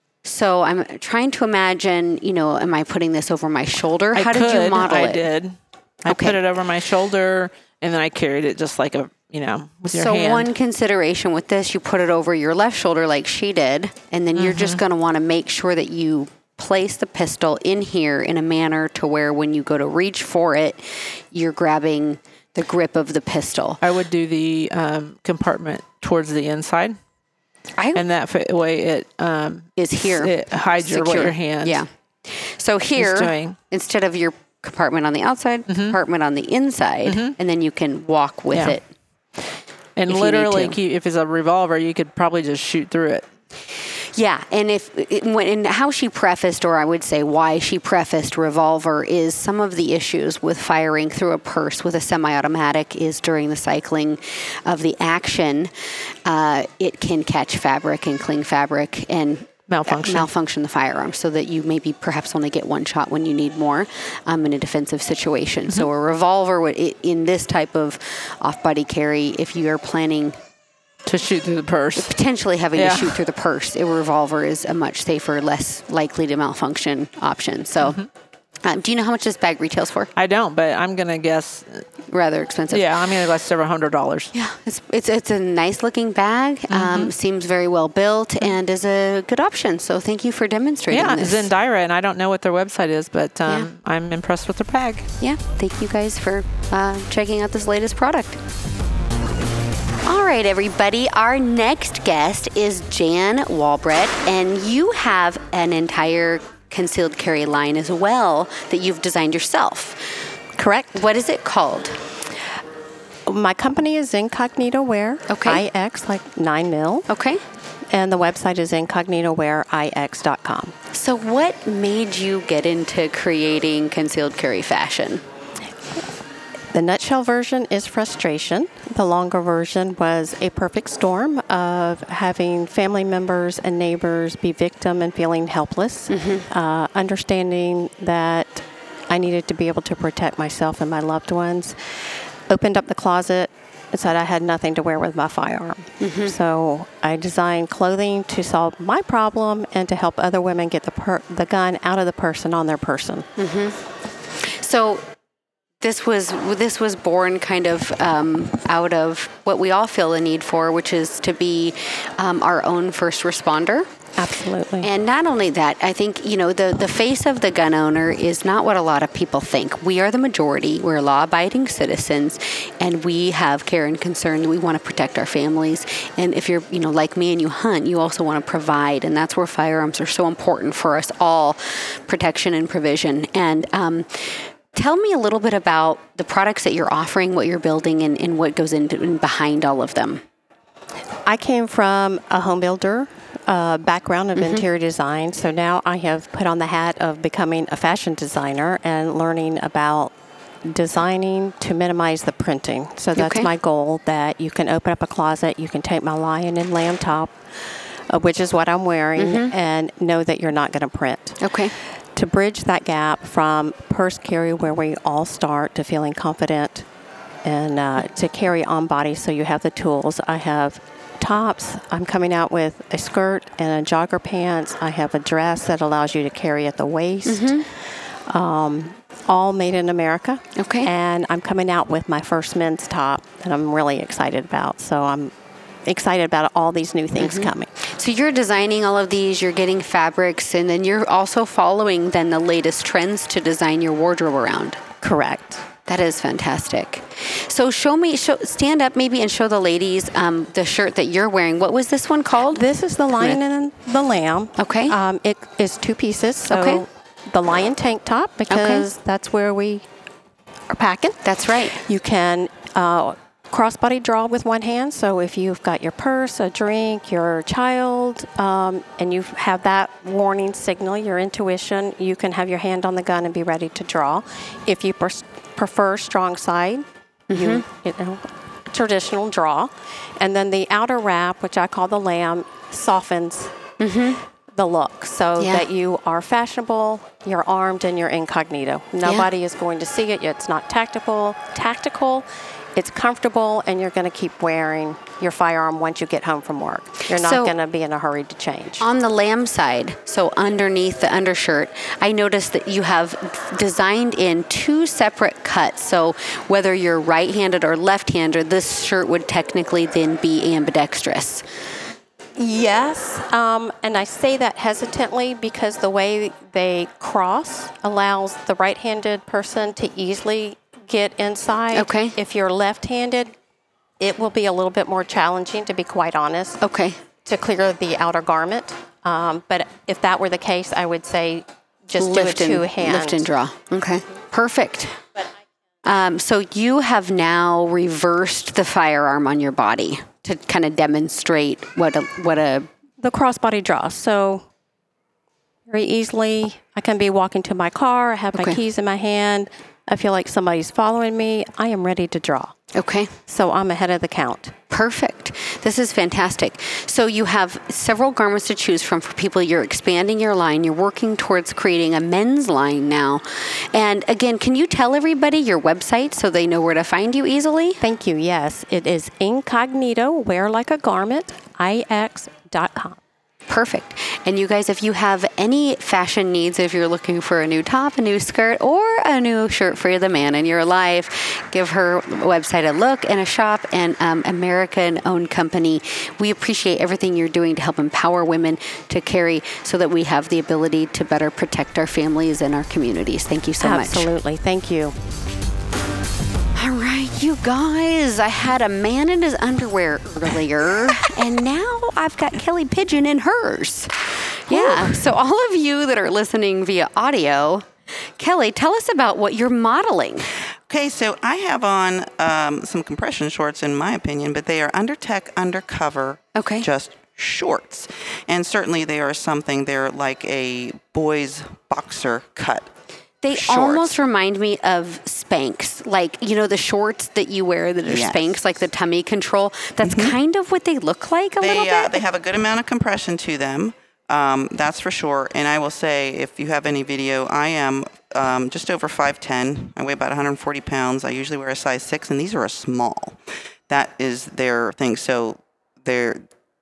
So I'm trying to imagine, you know, am I putting this over my shoulder? How I did you could, model I it? did. I Okay. put it over my shoulder and then I carried it just like a, you know, with your So hand. one consideration with this, you put it over your left shoulder like she did, and then you're Mm-hmm. just going to want to make sure that you place the pistol in here in a manner to where when you go to reach for it, you're grabbing the grip of the pistol. I would do the um, compartment towards the inside, I and that way it um, is here. it hides your what your hand. Yeah. So here, instead of your compartment on the outside, compartment on the inside, and then you can walk with Yeah. it. and if literally, if it's a revolver, you could probably just shoot through it. Yeah, and if and how she prefaced, or I would say why she prefaced revolver, is some of the issues with firing through a purse with a semi-automatic is during the cycling of the action, uh, it can catch fabric and cling fabric and Malfunction. malfunction the firearm, so that you maybe perhaps only get one shot when you need more um, in a defensive situation. So a revolver would in this type of off-body carry, if you are planning to shoot through the purse. potentially having Yeah. to shoot through the purse, a revolver is a much safer, less likely to malfunction option. So, Mm-hmm. um, do you know how much this bag retails for? I don't, but I'm gonna guess. Rather expensive. Yeah, I'm gonna guess several hundred dollars. Yeah, it's it's it's a nice looking bag. Mm-hmm. Um, seems very well built and is a good option. So thank you for demonstrating Yeah, this. Zendira, and I don't know what their website is, but um, Yeah. I'm impressed with their bag. yeah, thank you guys for uh, checking out this latest product. All right, everybody. Our next guest is Jan Walbrett, and you have an entire concealed carry line as well that you've designed yourself. Correct. What is it called? My company is Incognito Wear. Okay. IX, like 9 mil. Okay. And the website is incognitowearix.com. So, what made you get into creating concealed carry fashion? The nutshell version is frustration. The longer version was a perfect storm of having family members and neighbors be victim and feeling helpless, mm-hmm. uh, understanding that I needed to be able to protect myself and my loved ones. Opened up the closet and said I had nothing to wear with my firearm. Mm-hmm. So I designed clothing to solve my problem and to help other women get the, per- the gun out of the person on their person. Mm-hmm. So this was this was born kind of um, out of what we all feel a need for, which is to be um, our own first responder. Absolutely. And not only that, I think, you know, the, the face of the gun owner is not what a lot of people think. We are the majority. We're law abiding citizens and we have care and concern. We want to protect our families. And if you're, you know, like me and you hunt, you also want to provide. And that's where firearms are so important for us all protection and provision. And, um, Tell me a little bit about the products that you're offering, what you're building, and, and what goes into in behind all of them. I came from a home builder uh, background of interior design, so now I have put on the hat of becoming a fashion designer and learning about designing to minimize the printing. So that's Okay. my goal that you can open up a closet, you can take my lion and lamb top, uh, which is what I'm wearing, and know that you're not going to print Okay. To bridge that gap from purse carry where we all start to feeling confident and uh, to carry on body. So you have the tools. I have tops. I'm coming out with a skirt and a jogger pants. I have a dress that allows you to carry at the waist. Um, all made in america. Okay. and i'm coming out with my first men's top that i'm really excited about. So i'm excited about all these new things coming So you're designing all of these, you're getting fabrics, and then you're also following then the latest trends to design your wardrobe around. correct That is fantastic. So show me, show, stand up maybe and show the ladies um, the shirt that you're wearing. What was this one called? This is the lion and the lamb. Okay. Um, it is two pieces. So Okay. the lion tank top because that's where we are packing. That's right. You can uh, crossbody draw with one hand. So if you've got your purse, a drink, your child, um, and you have that warning signal, your intuition, you can have your hand on the gun and be ready to draw. If you pers- prefer strong side, you, you know, traditional draw. And then the outer wrap, which I call the lamb, softens the look so Yeah. that you are fashionable, you're armed, and you're incognito. Nobody is going to see it. It's not tactical. Tactical. It's comfortable, and you're going to keep wearing your firearm once you get home from work. You're not So- going to be in a hurry to change. On the lamb side, so underneath the undershirt, I noticed that you have designed in two separate cuts. So whether you're right handed or left handed, this shirt would technically then be ambidextrous. Yes, um, and I say that hesitantly because the way they cross allows the right-handed person to easily get inside. Okay. If you're left-handed, it will be a little bit more challenging, to be quite honest, Okay. to clear the outer garment. Um, but if that were the case, I would say just lift do a and two-hand. lift and draw. Okay. Perfect. Um, so you have now reversed the firearm on your body to kind of demonstrate what a what a the crossbody draw. So very easily, I can be walking to my car. I have Okay. my keys in my hand. I feel like somebody's following me. I am ready to draw. okay. So I'm ahead of the count. Perfect. This is fantastic. So you have several garments to choose from for people. You're expanding your line. You're working towards creating a men's line now. And again, can you tell everybody your website so they know where to find you easily? Thank you. Yes, it is incognito, wear like a garment, ix.com. Perfect. And you guys, if you have any fashion needs, if you're looking for a new top, a new skirt, or a new shirt for the man in your life, give her website a look and a shop and um, American owned company. We appreciate everything you're doing to help empower women to carry so that we have the ability to better protect our families and our communities. Thank you so much. Absolutely. Thank you. You guys. I had a man in his underwear earlier, and now I've got Kelly Pigeon in hers. Yeah. So, all of you that are listening via audio, Kelly, tell us about what you're modeling. Okay, so I have on um, some compression shorts, in my opinion, but they are under tech, undercover, Okay. just shorts. And certainly they are something, they're like a boy's boxer cut. They shorts. almost remind me of Spanx, like you know the shorts that you wear that are Yes. Spanx, like the tummy control. That's kind of what they look like a little They, uh, bit. they have a good amount of compression to them. Um, that's for sure. And I will say, if you have any video, I am um, just over 5'10. I weigh about 140 pounds. I usually wear a size 6, and these are a small. That is their thing. So they're,